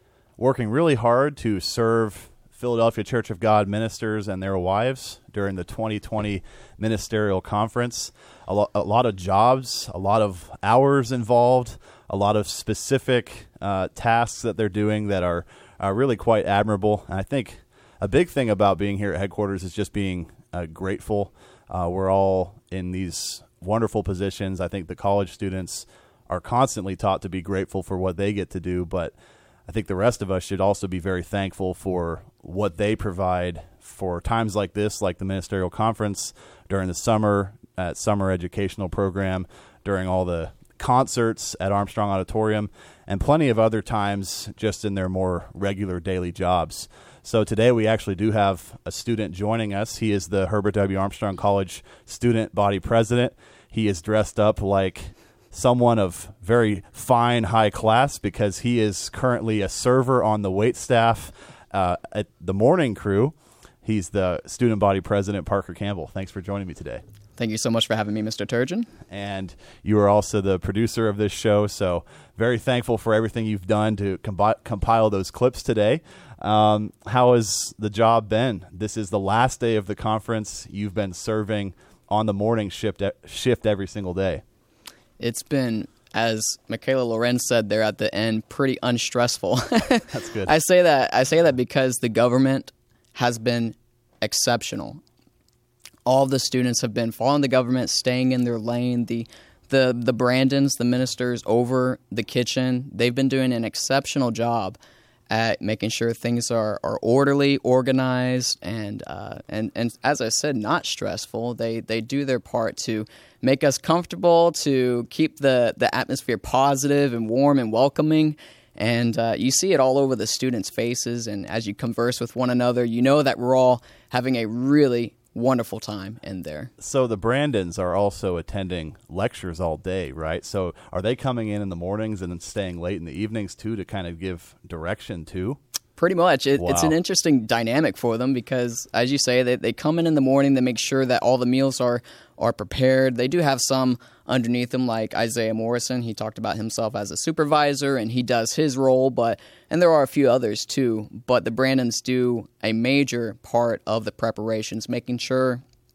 working really hard to serve Philadelphia Church of God ministers and their wives during the 2020 ministerial conference. A, lo- a lot of jobs, a lot of hours involved, a lot of specific uh, tasks that they're doing that are, are really quite admirable. And I think a big thing about being here at headquarters is just being uh, grateful. Uh, we're all in these wonderful positions. I think the college students are constantly taught to be grateful for what they get to do, but I think the rest of us should also be very thankful for what they provide for times like this, like the ministerial conference during the summer at summer educational program, during all the concerts at Armstrong Auditorium, and plenty of other times just in their more regular daily jobs. So today we actually do have a student joining us. He is the Herbert W. Armstrong College student body president. He is dressed up like someone of very fine high class because he is currently a server on the wait staff uh, at the morning crew. He's the student body president, Parker Campbell. Thanks for joining me today. Thank you so much for having me, Mr. Turgeon. And you are also the producer of this show, so very thankful for everything you've done to compi- compile those clips today. Um, how has the job been? This is the last day of the conference. You've been serving on the morning shift shift every single day. It's been, as Michaela Lorenz said there at the end, pretty unstressful. That's good. I say that I say that because the government has been exceptional. All the students have been following the government, staying in their lane. The the the Brandons, the ministers over the kitchen, they've been doing an exceptional job at making sure things are, are orderly, organized, and uh, and and as I said, not stressful. They they do their part to make us comfortable, to keep the the atmosphere positive and warm and welcoming. And uh, you see it all over the students' faces, and as you converse with one another, you know that we're all having a really wonderful time in there. So the Brandons are also attending lectures all day, right? So are they coming in in the mornings and then staying late in the evenings too to kind of give direction too? Pretty much. It, wow. It's an interesting dynamic for them because, as you say, they, they come in in the morning, they make sure that all the meals are, are prepared. They do have some underneath him, like Isaiah Morrison. He talked about himself as a supervisor and he does his role, but and there are a few others too. But the Brandons do a major part of the preparations, making sure